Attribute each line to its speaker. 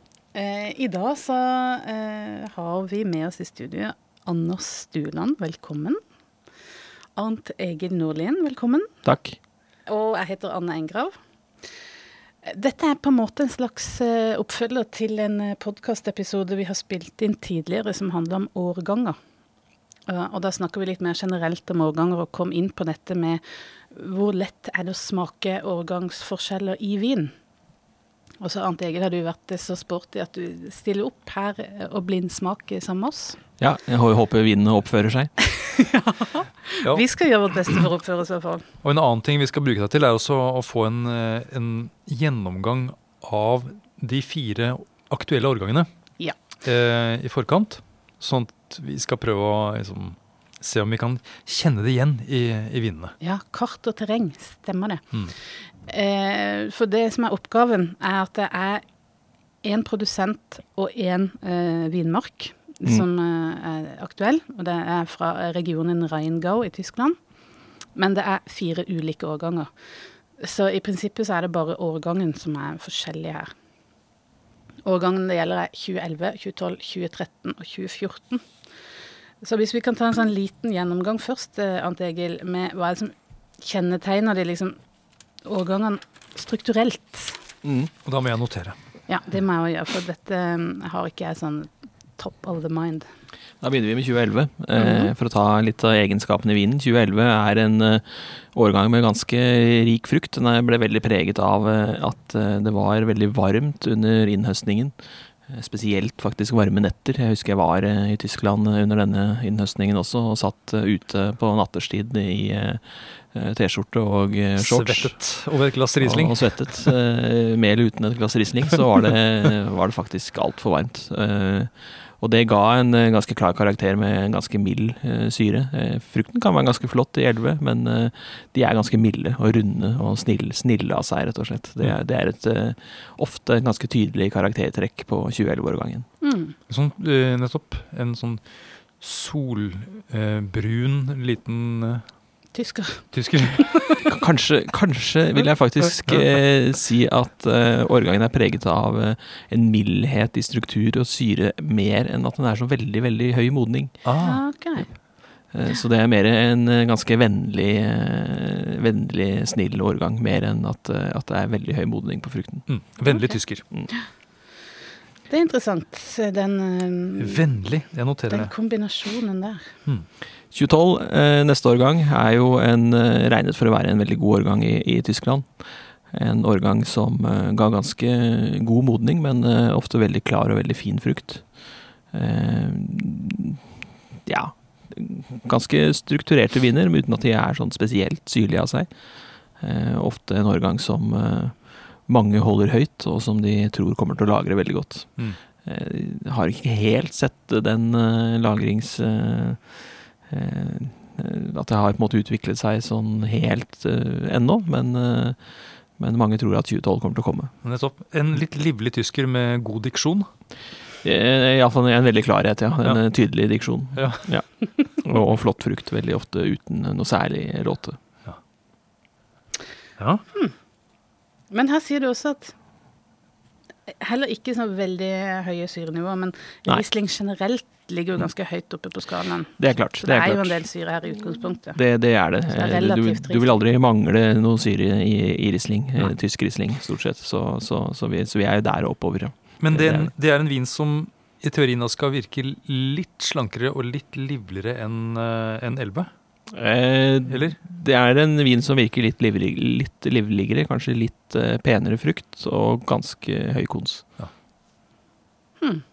Speaker 1: Eh, I dag så eh, har vi med oss i studio Anders Stuland, velkommen. Arnt Egil Nordlien, velkommen.
Speaker 2: Takk.
Speaker 1: Og jeg heter Anne Engrav. Dette er på en måte en slags eh, oppfølger til en eh, podkastepisode vi har spilt inn tidligere som handler om årganger. Og da snakker vi litt mer generelt om årganger og kom inn på dette med hvor lett er det å smake årgangsforskjeller i vin. Og så Arnt Egil, har du vært så sporty at du stiller opp her og blindsmaker sammen med oss?
Speaker 2: Ja, jeg håper vinene oppfører seg.
Speaker 1: ja. Vi skal gjøre vårt beste for å oppføre oss i hvert fall.
Speaker 3: Og en annen ting vi skal bruke deg til, er også å få en, en gjennomgang av de fire aktuelle årgangene
Speaker 1: ja.
Speaker 3: eh, i forkant. Sånn at vi skal prøve å liksom, se om vi kan kjenne det igjen i, i vinene.
Speaker 1: Ja, kart og terreng, stemmer det.
Speaker 3: Mm.
Speaker 1: Eh, for det som er oppgaven, er at det er én produsent og én eh, vinmark mm. som eh, er aktuell. Og det er fra regionen Rheingau i Tyskland. Men det er fire ulike årganger. Så i prinsippet så er det bare årgangen som er forskjellig her. Årgangen det gjelder er 2011, 2012, 2013 og 2014. Så hvis vi kan ta en sånn liten gjennomgang først, eh, Ant Egil, med hva er det som kjennetegner de liksom årgangene strukturelt.
Speaker 3: Mm. Og da må jeg notere.
Speaker 1: Ja, det må jeg gjøre, for dette eh, har ikke jeg sånn top of the mind.
Speaker 2: Da begynner vi med 2011, mm -hmm. for å ta litt av egenskapene i vinen. 2011 er en uh, årgang med ganske rik frukt. Den ble veldig preget av uh, at uh, det var veldig varmt under innhøstningen. Spesielt faktisk varme netter. Jeg husker jeg var i Tyskland under denne innhøstningen også, og satt ute på natterstid i T-skjorte og shorts.
Speaker 3: Svettet over et glass Riesling.
Speaker 2: Og, og svettet. Med eller uten et glass Riesling, så var det, var det faktisk altfor varmt. Og det ga en eh, ganske klar karakter med en ganske mild uh, syre. Uh, frukten kan være ganske flott i elve, men de er ganske milde og runde og snille, snille av seg, rett og slett. Det er, det er et ofte ganske tydelig karaktertrekk på 2011-årgangen.
Speaker 1: Mm.
Speaker 3: Sånn, nettopp. En sånn solbrun liten
Speaker 1: Tysker.
Speaker 3: Tysker.
Speaker 2: kanskje, kanskje, vil jeg faktisk eh, si at eh, årgangen er preget av eh, en mildhet i struktur og syre mer enn at den er så veldig, veldig høy modning.
Speaker 1: Ah. Okay.
Speaker 2: Eh, så det er mer en eh, ganske vennlig, eh, vennlig snill årgang, mer enn at, at, det er veldig høy modning på frukten.
Speaker 3: Mm. Vennlig okay. tysker.
Speaker 2: Mm.
Speaker 1: Det er interessant, den
Speaker 3: Vennlig, jeg noterer
Speaker 1: det. Den kombinasjonen der.
Speaker 3: Mm.
Speaker 2: 2012, eh, neste årgang, er jo en, eh, regnet for å være en veldig god årgang i, i Tyskland. En årgang som eh, ga ganske god modning, men ofte veldig klar og veldig fin frukt. ja Ganske strukturerte viner, uten at de er sånn spesielt syrlige av seg. ofte en årgang som mange holder høyt, og som de tror kommer til å lagre veldig godt.
Speaker 3: Mm.
Speaker 2: har ikke helt sett den lagrings at det har på en måte utviklet seg sånn helt uh, ennå, men, uh, men, mange tror at 2012 kommer til å komme.
Speaker 3: Nettopp. En litt livlig tysker med god diksjon?
Speaker 2: Iallfall en veldig klarhet, ja. En ja. tydelig diksjon.
Speaker 3: Ja.
Speaker 2: ja. Og, og, flott frukt, veldig ofte uten noe særlig råte.
Speaker 3: Ja. ja.
Speaker 1: Hmm. Men her sier du også at heller ikke så veldig høye syrenivåer, men Riesling generelt ligger jo ganske høyt oppe på skalaen.
Speaker 2: Det er klart.
Speaker 1: Så det,
Speaker 2: er,
Speaker 1: er
Speaker 2: jo
Speaker 1: en del syre her i utgangspunktet.
Speaker 2: Det, det er det.
Speaker 1: det er
Speaker 2: du, du, vil aldri mangle noe syre i, i Riesling,
Speaker 1: Nei.
Speaker 2: tysk Riesling stort sett. Så, så, så, vi, så, vi, er jo der oppover.
Speaker 3: Men det, det er en vin som i teorien skal virke litt slankere og litt livligere enn en Elve?
Speaker 2: Eh, Eller? Det er en vin som virker litt, livlig, litt livligere, kanskje litt eh, penere frukt og ganske høy kons.
Speaker 3: Ja.
Speaker 1: Hmm.